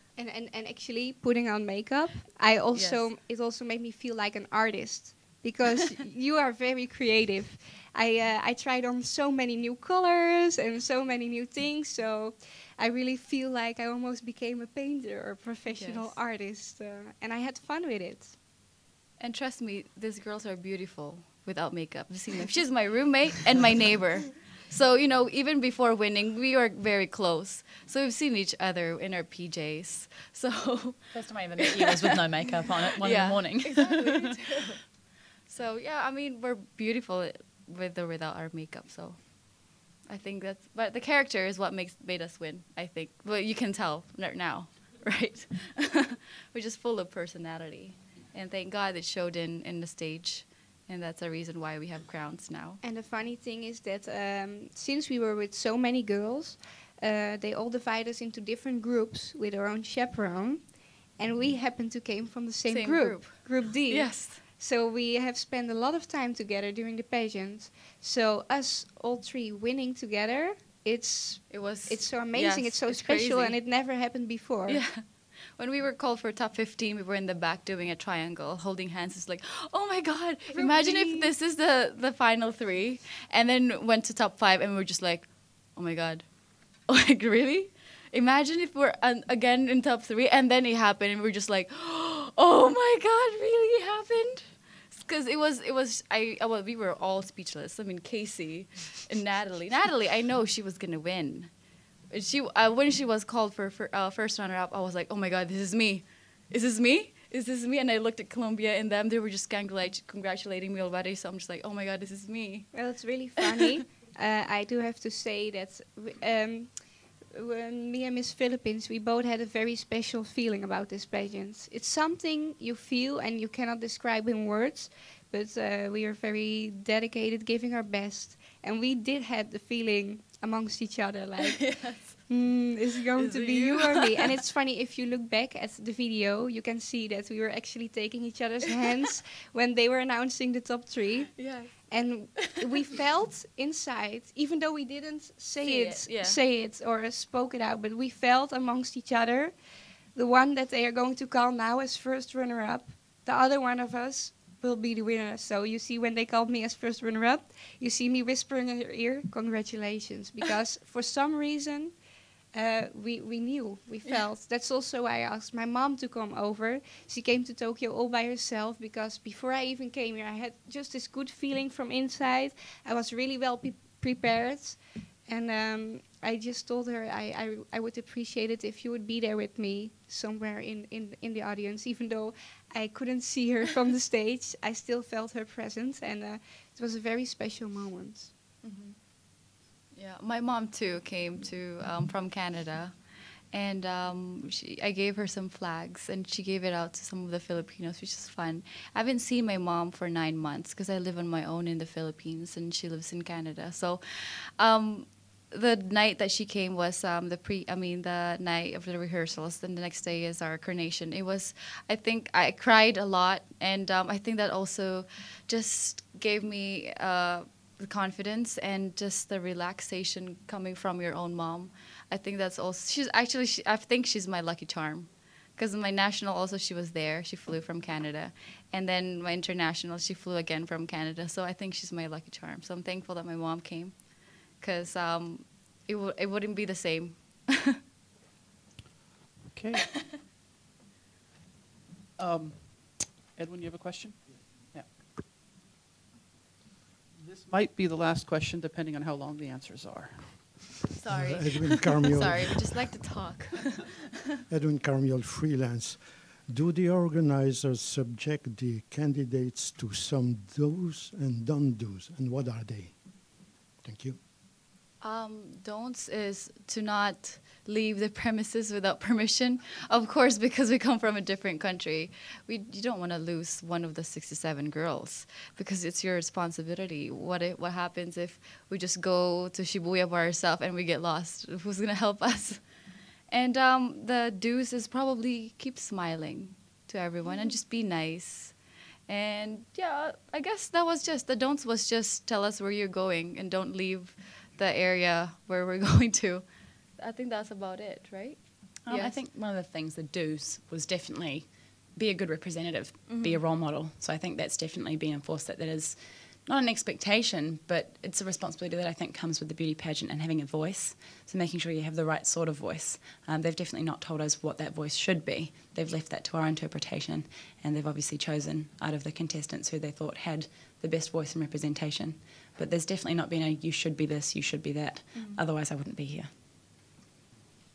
And, and, and actually putting on makeup, I also Yes. it also made me feel like an artist because you are very creative. I uh, I tried on so many new colors and so many new things, so I really feel like I almost became a painter or a professional Yes. artist, uh, and I had fun with it. And trust me, these girls are beautiful without makeup. I've seen them. She's my roommate and my neighbor. So you know, even before winning, we were very close. So we've seen each other in our PJs. So First time I ever met you was with no makeup on at one in Yeah, the morning. exactly. so yeah, I mean, we're beautiful with or without our makeup. So I think that's. But the character is what makes made us win. I think. Well, you can tell now, right? we're just full of personality, and thank God it showed in in the stage, and that's a reason why we have crowns now. And the funny thing is that um, since we were with so many girls, uh, they all divide us into different groups with our own chaperone, and we happen to came from the same, Same group, group. group D. Yes. So we have spent a lot of time together during the pageant. So us all three winning together, it's It was. it's so amazing. yes, it's so it's special, crazy. and it never happened before. Yeah. When we were called for top 15, we were in the back doing a triangle, holding hands. It's like, oh my God, imagine if this is the, the final three. And then went to top five, and we were just like, oh my God. Like, really? Imagine if we're un- again in top three, and then it happened, and we were just like, oh my God, really? Happened? Because it was, it was, I, uh, well, we were all speechless. I mean, Casey and Nathalie. Nathalie, I know she was going to win she uh, when she was called for, for uh, first runner up, I was like, oh my god, this is me. Is this me? Is this me? And I looked at Colombia and them. They were just congratulating, congratulating me already. So I'm just like, oh my god, this is me. Well, it's really funny. uh, I do have to say that um, when me and Miss Philippines, we both had a very special feeling about this pageant. It's something you feel and you cannot describe in words, but uh, we are very dedicated, giving our best, and we did have the feeling amongst each other, like, yes. mm, is it going Is to it be you? you or me? And it's funny if you look back at the video, you can see that we were actually taking each other's hands when they were announcing the top three Yes. And we felt inside, even though we didn't say See it, it, yeah. say it or spoke it out, but we felt amongst each other, the one that they are going to call now as first runner-up, the other one of us will be the winner. So you see, when they called me as first runner-up, you see me whispering in her ear, "Congratulations!" Because for some reason. Uh, we, we knew, we felt. That's also why I asked my mom to come over. She came to Tokyo all by herself because before I even came here, I had just this good feeling from inside. I was really well prepared. And um, I just told her I, I, I would appreciate it if you would be there with me somewhere in, in, in the audience. Even though I couldn't see her from the stage, I still felt her presence. And uh, it was a very special moment. Yeah, my mom too came to um, from Canada, and um, she, I gave her some flags, and she gave it out to some of the Filipinos, which is fun. I haven't seen my mom for nine months because I live on my own in the Philippines, and she lives in Canada. So, um, the night that she came was um, the pre. I mean, the night of the rehearsals. Then the next day is our coronation. It was. I think I cried a lot, and um, I think that also just gave me. Uh, the confidence and just the relaxation coming from your own mom. I think that's also she's actually she, I think she's my lucky charm because my national also she was there. She flew from Canada, and then my international she flew again from Canada. So I think she's my lucky charm. So I'm thankful that my mom came because um, it would it wouldn't be the same. Okay. um, Edwin, you have a question? Yeah. This might be the last question, depending on how long the answers are. Sorry. Uh, Edwin Karmiol. Sorry, we just like to talk. Edwin Karmiol, freelance. Do the organizers subject the candidates to some do's and don't do's, and what are they? Thank you. Um, don'ts is to not leave the premises without permission. Of course, because we come from a different country, we you don't want to lose one of the 67 girls because it's your responsibility. What if, what happens if we just go to Shibuya by ourselves and we get lost? Who's gonna help us? And um, the do's is probably keep smiling to everyone and just be nice. And yeah, I guess that was just the don'ts was just tell us where you're going and don't leave the area where we're going to. I think that's about it, right? Um, I think one of the things the do's was definitely be a good representative, be a role model. So I think that's definitely been enforced. That that is not an expectation, but it's a responsibility that I think comes with the beauty pageant and having a voice. So making sure you have the right sort of voice. Um, they've definitely not told us what that voice should be. They've left that to our interpretation, and they've obviously chosen out of the contestants who they thought had the best voice and representation. But there's definitely not been a you should be this, you should be that. Otherwise, I wouldn't be here.